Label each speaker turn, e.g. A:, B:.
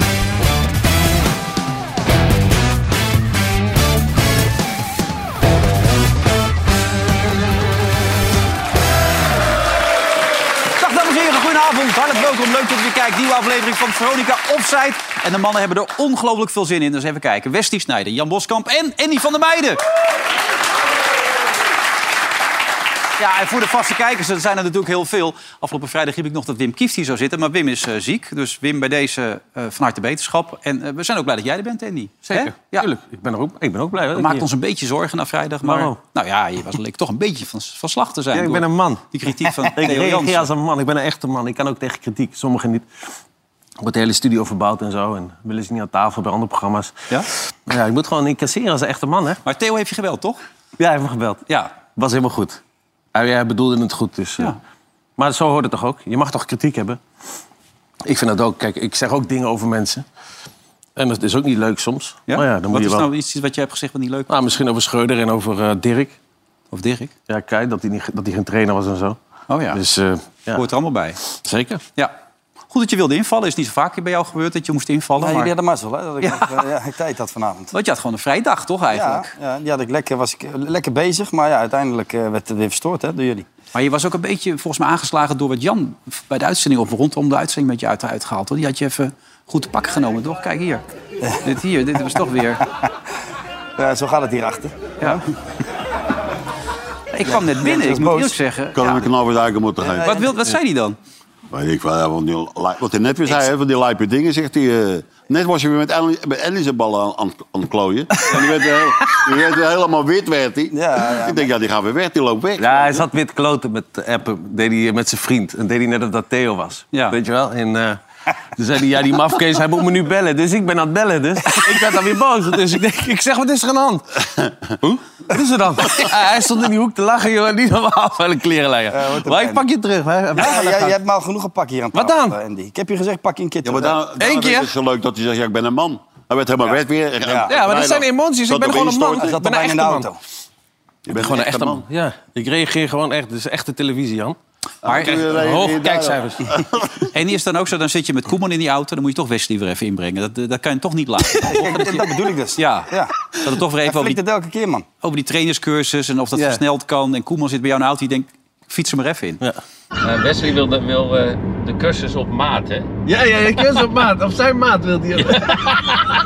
A: Dag dames en heren, goedenavond. Hartelijk welkom. Leuk dat u weer kijkt. Nieuwe aflevering van Veronica Offside. En de mannen hebben er ongelooflijk veel zin in. Dus even kijken. Westie Snijder, Jan Boskamp en Andy van der Meijden. Ja, en voor de vaste kijkers, er zijn er natuurlijk heel veel. Afgelopen vrijdag riep ik nog dat Wim Kieft hier zou zitten. Maar Wim is eh, ziek. Dus Wim, bij deze eh, van harte beterschap. En eh, we zijn ook blij dat jij er bent, Andy. Hè?
B: Zeker,
A: Ja.
B: tuurlijk. Ik ben, er ook, ik ben ook blij. hoor,
A: Dat
B: dat
A: maakt
B: ik
A: ons
B: hier-
A: een beetje zorgen na vrijdag. Maar
B: Waarom?
A: nou ja, je was leek toch een beetje van, van slag te zijn.
B: Ja, ik
A: door
B: ben een man.
A: Die kritiek van
B: Ik
A: Theo
B: reageer
A: Jansen.
B: als een man. Ik ben een echte man. Ik kan ook tegen kritiek. Sommigen niet. Er wordt de hele studio verbouwd en zo. En willen ze niet aan tafel bij andere programma's.
A: Ja?
B: Maar ja, ik moet gewoon incasseren als een echte man, hè?
A: Maar Theo heeft je geweld, toch?
B: Ja, hij heeft me gebeld.
A: Ja.
B: Was helemaal goed. Hij, hij bedoelde het goed, dus... eh,
A: Ja.
B: maar zo hoort het toch ook? Je mag toch kritiek hebben? Ik vind dat ook. Kijk, ik zeg ook dingen over mensen. En dat is ook niet leuk soms. Maar Oh ja, dan moet
A: wat
B: je
A: is
B: wel...
A: nou iets wat jij hebt gezegd wat niet leuk was?
B: Nou, misschien over Schreuder en over eh, Dirk.
A: Of Dirk?
B: Ja, kijk, dat hij, niet, dat hij geen trainer was en zo.
A: Oh ja,
B: Dus eh, ja,
A: hoort er allemaal bij.
B: zeker.
A: Ja. Goed dat je wilde invallen. Is niet zo vaak bij jou gebeurd dat je moest invallen.
C: Nee,
A: maar...
C: jullie hadden mazzel, hè? Dat ik
A: Ja.
C: nog, eh, ja, geen tijd had vanavond.
A: Want je had gewoon een vrije dag, toch eigenlijk?
C: Ja, ja, die had ik lekker, was ik eh, lekker bezig, maar ja, uiteindelijk eh, werd het weer verstoord hè, door jullie.
A: Maar je was ook een beetje volgens mij aangeslagen door wat Jan bij de uitzending op rondom de uitzending met je uit, uitgehaald. hoor. Die had je even goed te pakken genomen, toch? Kijk hier. dit hier, dit was toch weer.
C: Ja, zo gaat het hierachter.
A: Ja. Ik kwam net binnen, ik
C: was
A: moet
C: boos.
A: eerlijk zeggen.
D: Kan
A: ja.
D: hem een knal weer duiken moeten geven.
A: Wat, wil, wat zei hij dan?
B: Ah,
D: Weet ik wel, ja, want die, li- wat hij net weer zei, hè, van die lijpe dingen, zegt hij. eh, net was je weer met Ellie, met Ellie zijn ballen aan, aan, aan het klooien. en die werd, weer heel- die werd weer helemaal wit, werd hij.
C: Ja, ja.
D: ik denk, ja, die gaat weer weg, die loopt weg.
B: Ja, hij zat weer te kloten met de appen. Deed hij eh, met zijn vriend. En deed hij net of dat Theo was.
A: Ja.
B: Weet je wel? En eh, toen zei hij, ja, die mafkees, hij moet me nu bellen. Dus ik ben aan het bellen, dus. ik werd dan weer boos. Dus ik denk, ik zeg, wat is er aan de hand? Hoe? Wat is er dan? hij hij stond in die hoek te lachen, joh. En die normaal van de kleren leggen.
C: wat een
B: maar ik
C: pijn.
B: pak je terug. Hè. Heb jij
C: Ja,
B: gelijk
C: jij,
B: gehad?
C: jij hebt me al genoeg gepakt hier aan
B: Wat
C: tafel,
B: dan?
C: eh, Andy. Ik heb je gezegd, pak je een keer
D: Ja, maar
C: terug.
D: daar, daarom
B: keer.
D: is het zo leuk dat hij zegt, ja, ik ben een man. Hij werd helemaal wit weer. En- en
B: Ja, maar dat
D: vrijdag
B: zijn emoties.
D: zat
B: Ik ben
D: op
B: gewoon een man.
D: instorten.
C: Hij
B: Ik
C: zat
B: ben
C: al
B: een
C: bijna in
B: echte
C: de
B: man.
C: auto.
D: Je bent gewoon een echte man.
B: Ja, ik reageer gewoon echt. Dit is echte televisie, Jan.
A: Maar,
B: Hoge kijkcijfers.
A: en die is dan ook zo, dan zit je met Koeman in die auto... dan moet je toch Wesley weer even inbrengen. Dat, dat kan je toch niet laten.
C: Kijk, dat, dat bedoel ik dus.
A: Ja.
C: ja.
A: Dat het toch weer
C: Hij
A: even over die,
C: flikt het elke keer, man.
A: over die trainerscursus en of dat
B: Ja.
A: versneld kan. En Koeman zit bij jou in de auto, die denkt, fiets er maar even in.
B: Ja.
E: Eh, Wesley wil, de, wil eh, de cursus op maat, hè?
B: Ja, ja, ik ken op maat. Op zijn maat wil hij.